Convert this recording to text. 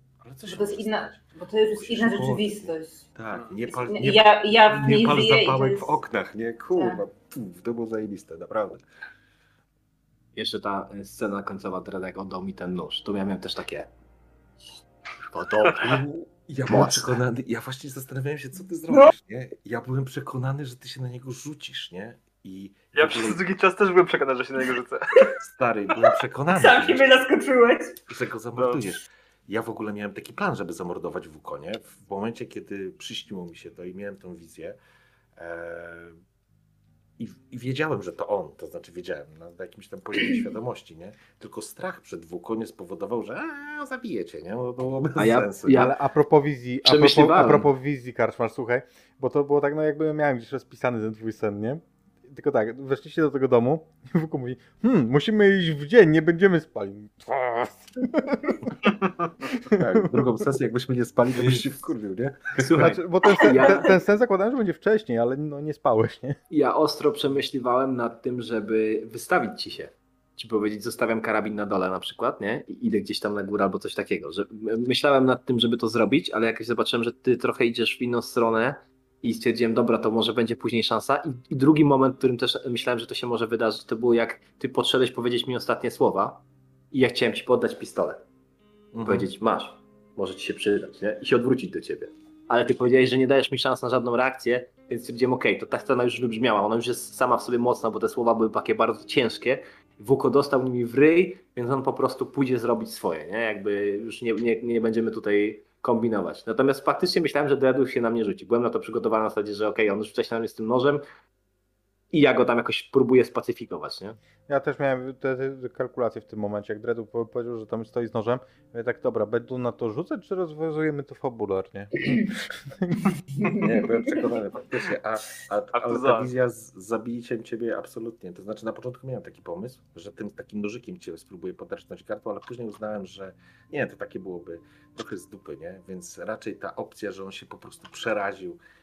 ale co Bo to jest inna, bo to już jest inna rzeczywistość. Tak, nie pal, nie, ja, ja w nie pal zapałek w oknach, nie? Kurwa, puf, to było zajebiste, naprawdę. Jeszcze ta e, scena końcowa, teraz jak oddał mi ten nóż, to ja miałem też takie. To dobre. Ja byłem Mocne. przekonany, ja właśnie zastanawiałem się, co No. ty zrobisz, nie? Ja byłem przekonany, że ty się na niego rzucisz, nie? I Ja w ogóle, przez długi czas też byłem przekonany, że się na niego rzucę. stary, byłem przekonany, Sam siebie zaskoczyłeś. że go zamordujesz. Ja w ogóle miałem taki plan, żeby zamordować Wukonie. W momencie, kiedy przyśniło mi się to i miałem tą wizję, e, i, i wiedziałem, że to on, to znaczy wiedziałem na jakimś tam poziomie świadomości, nie? Tylko strach przed Wukonie spowodował, że a, zabijecie, nie? No, to było bez A ja- sensu. ja- Ale a propos wizji, a propos, a propos wizji Karczmar, słuchaj, bo to było tak, no jakby miałem gdzieś rozpisany ten twój sen, nie? Tylko tak, weszliście do tego domu i Wuku mówi, hmm, musimy iść w dzień, nie będziemy spali. Tak, drugą sesję, jakbyśmy nie spali, to byś się wkurwił, nie? Słuchaj, Znaczy, bo ten sen, Ja- ten, ten sen zakładałem, że będzie wcześniej, ale no nie spałeś, nie? ja ostro przemyśliwałem nad tym, żeby wystawić ci się. Ci powiedzieć, zostawiam karabin na dole na przykład, nie? I idę gdzieś tam na górę albo coś takiego. Że myślałem nad tym, żeby to zrobić, ale jakoś zobaczyłem, że ty trochę idziesz w inną stronę i stwierdziłem, dobra, to może będzie później szansa. I, I drugi moment, w którym też myślałem, że to się może wydarzyć, to było jak ty podszedłeś powiedzieć mi ostatnie słowa i ja chciałem ci poddać pistolet. Mhm. powiedzieć, masz, może ci się przydać, nie? I się odwrócić do ciebie. Ale ty powiedziałeś, że nie dajesz mi szans na żadną reakcję, więc stwierdziłem, okej, to ta scena już wybrzmiała, ona już jest sama w sobie mocna, bo te słowa były takie bardzo ciężkie. Wuko dostał nimi w ryj, więc on po prostu pójdzie zrobić swoje, nie? Jakby już nie, nie, nie będziemy tutaj kombinować. Natomiast faktycznie myślałem, że Dreadów się na mnie rzuci. Byłem na to przygotowany na zasadzie, że okej, on już wcześniej na mnie z tym nożem I ja go tam jakoś próbuję spacyfikować, nie? Ja też miałem te, te kalkulacje w tym momencie, jak Dredu po- powiedział, że tam stoi z nożem. Ja tak, dobra, będą na to rzucać, czy rozwiązujemy to fabularnie? Nie, byłem przekonany faktycznie, a, a, A to ale ta wizja z zabiciem ciebie absolutnie. To znaczy na początku miałem taki pomysł, że tym takim nożykiem cię spróbuję poderznąć gardło, ale później uznałem, że nie, to takie byłoby trochę z dupy, nie? Więc raczej ta opcja, że on się po prostu przeraził,